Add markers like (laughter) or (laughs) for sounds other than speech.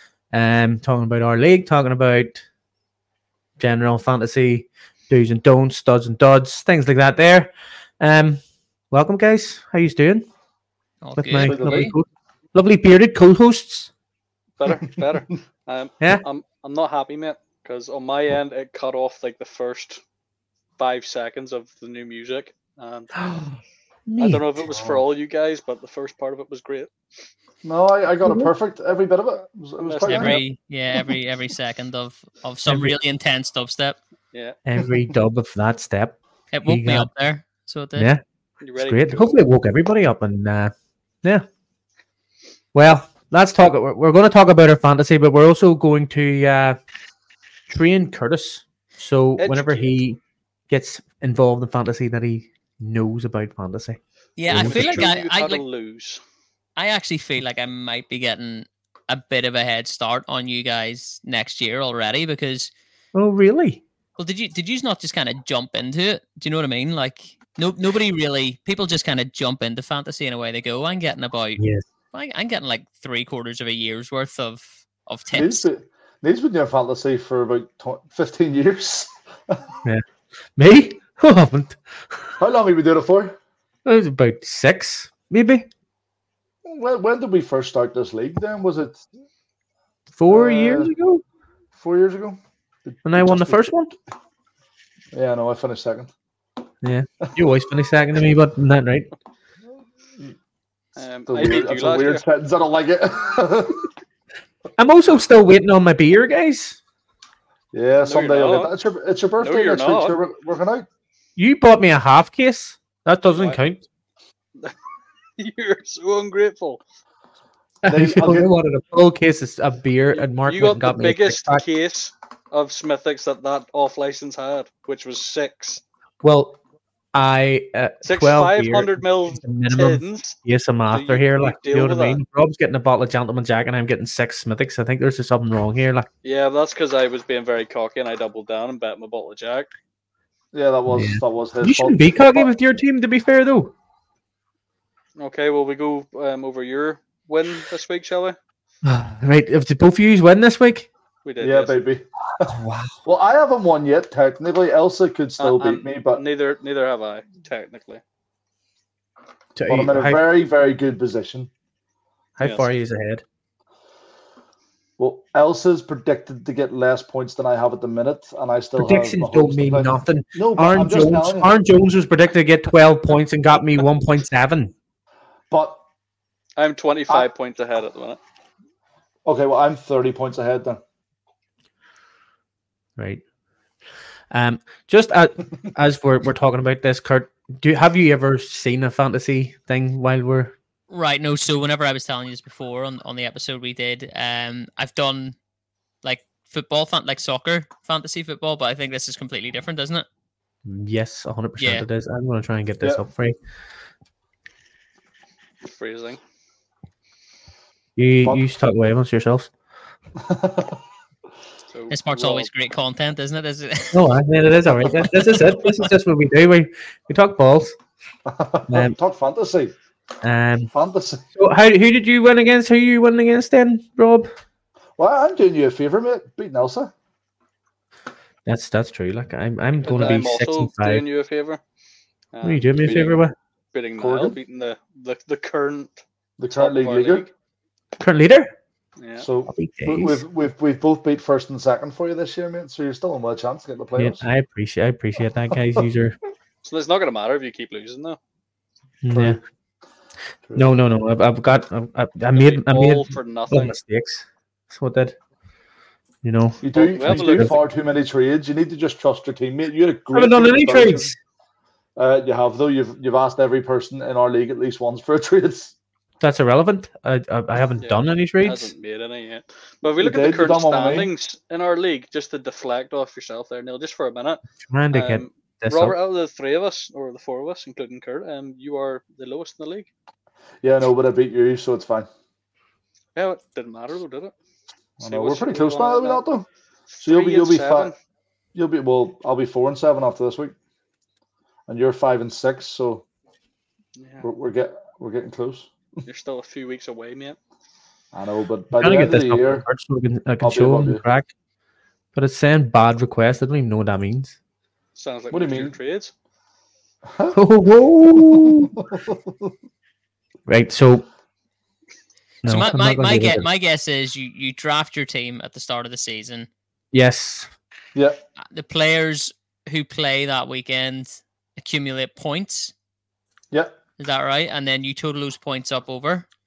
Um, talking about our league, talking about general fantasy do's and don'ts, duds and duds, things like that. There. Um, welcome, guys. How you doing? All With good. my By the lovely, way. co- lovely bearded co-hosts. better, (laughs) better. Um, Yeah? I'm, I'm not happy, mate, because on my end it cut off like the first five seconds of the new music. And (gasps) I don't know if it was for all you guys, but the first part of it was great. No, I, I got Mhm. it perfect. Every bit of it. It was, it was That's quite every- good. every yeah, every every second of of some Every- really intense dubstep. Yeah, Every dub of that step. It woke me got- up there. So it did. Yeah. you It's ready? great. Hopefully, it woke everybody up. And uh, yeah, well, let's talk. We're, we're going to talk about our fantasy, but we're also going to uh, train Curtis. So whenever he gets involved in fantasy, that he knows about fantasy. Yeah, I Yeah. feel Sure. like I, you I how like to lose. I actually feel like I might be getting a bit of a head start on you guys next year already because Oh, really? well did you did you not just kind of jump into it? Do you know what I mean? Like no nobody really people just kind of jump into fantasy and away they go. I'm getting about Yes. I, I'm getting like three quarters of a year's worth of of Needs tips. been, needs been your fantasy for about tw 15 years. (laughs) Me? (laughs) I haven't. How long have we doing it for? I was about six, maybe When, when did we first start this league then? Was it four Uh, years ago four years ago? when I won the just- first one. Yeah, no, I finished second. You always finish second (laughs) to me, but isn't that right? Um, That's a I beat weird, you that's a last weird year. sentence. I don't like it. (laughs) I'm also still waiting on my beer, guys. yeah, someday I'll not. get that. It's your, it's your birthday you're next week, not. so we're, we're going out. You bought me a half case. That doesn't Why- count. (laughs) You're so ungrateful. I Then (laughs) I'll only get- wanted a full case of- of beer, and Mark you went got, and got the me a biggest six-pack. case of Smithix that that off license had, which was six, Well, I uh, six twelve five beer hundred mil is the minimum. tins. Yes, I'm after you- here. you Like, you deal know what with I mean? Rob's getting a bottle of Gentleman Jack, and I'm getting six Smithicks. I think there's just something wrong here. Like, Yeah, that's because I was being very cocky and I doubled down and bet my bottle of Jack. Yeah, that was Yeah. that was his you fault. shouldn't be cocky with your team. To be fair, though, (sighs) Okay, well, we go um, over your win this week, shall we? right? If the both of you win this (laughs) week, We did. Yeah, yes. baby. wow, Well, I haven't won yet, technically. Elsa could still Uh, um, beat me, but, Neither, neither have I. Technically, To- but I'm in a how, very, very good position. how Yes. far are you ahead? Well, Elsa's predicted to get less points than I have at the minute, and I still Predictions have don't Mahomes to mean play. nothing. No, but Aaron I'm just Jones, telling you. Aaron Jones was predicted to get 12 points and got me 1.7. But I'm 25 Ah. points ahead at the minute. okay, well, I'm 30 points ahead then. Right. Um, just as, as we're we're talking about this, Kurt, do have you ever seen a fantasy thing while we're Right. No. So whenever I was telling you this before on on the episode we did, um, I've done like football, fan- like soccer, fantasy football, but I think this is completely different, isn't it? yes, hundred Yeah. percent it is. I'm gonna try and get this Yeah. up for you. Freezing. You Fuck. you talk away amongst yourselves. (laughs) So This part's Rob, always great content, isn't it? Is it? (laughs) No, I mean it is all right. This, this is it. This is just what we do. We we talk balls. Um, Talk fantasy, Um fantasy. so how who did you win against? Who you win against then, Rob? Well, I'm doing you a favor, mate. Beating Elsa. That's that's true. Like I'm I'm but gonna be I'm six also and five. doing uh, you a favor. What are you doing me a favor with? Beating Niall, Gordon? beating the the, the current The top of current league our leader. league. Current leader? Yeah. So Happy we- days. we've we've we've both beat first and second for you this year, mate. So you're still in with a chance to get the Yeah, playoffs. I appreciate I appreciate that guys. User So it's not gonna matter if you keep losing though. yeah. True. No, no, no. I've, I've got. I've, I've- I It'll made. be I all made for little nothing. mistakes. That's what did. You know. You Well, do, we have a you do look. far too many trades. You need to just trust your teammate. You had a I great haven't done team any starting. trades. Uh, you have though. You've you've asked every person in our league at least once for a trade. (laughs) That's irrelevant. I I, I haven't Yeah, done any trades. Hasn't made any yet. But if we You look at the did, you current done one with me. standings in our league, just to deflect off yourself there, Neil, just for a minute. Trying to get um, this Robert, up. out of the three of us, or the four of us, including Kurt, um, you are the lowest in the league. Yeah, no, but I beat you, so it's fine. Yeah, it didn't matter though, did it? I See, know, we're what's- pretty what are close we on now, are we now? not though? So you'll be Three you'll and be seven. fat. You'll be well. I'll be four and seven after this week. and you're five and six, so Yeah. we're, we're get we're getting close. You're still a few weeks away, mate. I know, but by Trying the to end get of this the up on year, Twitch so we can, I can I'll be show able them to. crack. But it's saying bad request. I don't even know what that means. Sounds like What do you one of your mean? trades. Whoa. right. So. so No, my I'm my, not gonna my, do guess, that. my guess is you you draft your team at the start of the season. Yes. (laughs) yeah, The players who play that weekend accumulate points. yeah, Is that right? And then you total those points up over.